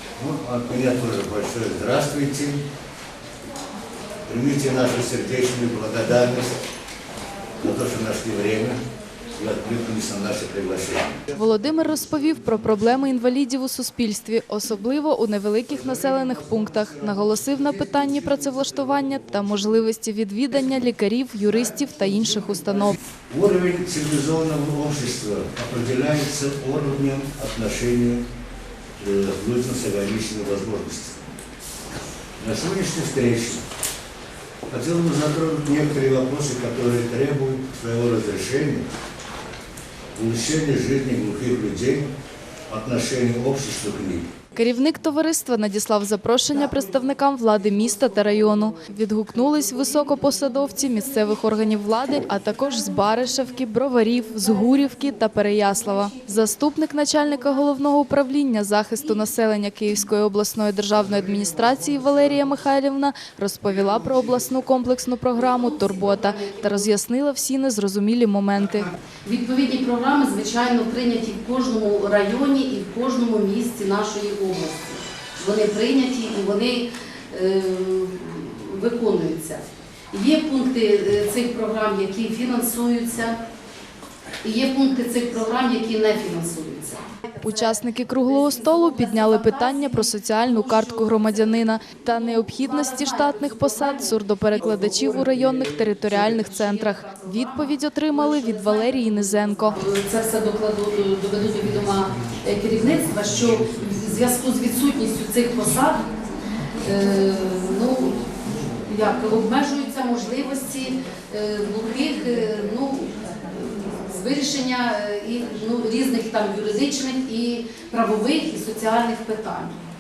Ну, от меня большое здравствуйте. Примите нашу сердечную благодарность за то, что нашли время Володимир розповів про проблеми інвалідів у суспільстві, особливо у невеликих населених пунктах. Наголосив на питанні працевлаштування та можливості відвідання лікарів, юристів та інших установ. Уровень цивілізованого общества определяється уровнем отношення людності э, ограниченных возможностей. На сьогоднішній встрече хотел бы затронуть некоторые вопросы, которые требуют своего разрешения улучшения жизни глухих людей, отношения общества к ним. Керівник товариства надіслав запрошення представникам влади міста та району. Відгукнулись високопосадовці місцевих органів влади, а також з Баришевки, Броварів, з Гурівки та Переяслава. Заступник начальника головного управління захисту населення Київської обласної державної адміністрації Валерія Михайлівна розповіла про обласну комплексну програму Турбота та роз'яснила всі незрозумілі моменти. Відповідні програми, звичайно, прийняті в кожному районі і в кожному місті нашої області. Вони прийняті і вони е, виконуються. Є пункти е, цих програм, які фінансуються, і є пункти цих програм, які не фінансуються. Учасники круглого столу підняли питання про соціальну картку громадянина та необхідності штатних посад сурдоперекладачів у районних територіальних центрах. Відповідь отримали від Валерії Низенко. Це все докладу доведу до відома е, керівництва, що в зв'язку з відсутністю цих посад е, ну, як, обмежуються можливості е, глухих ну, вирішення е, і, ну, різних там юридичних і правових і соціальних питань.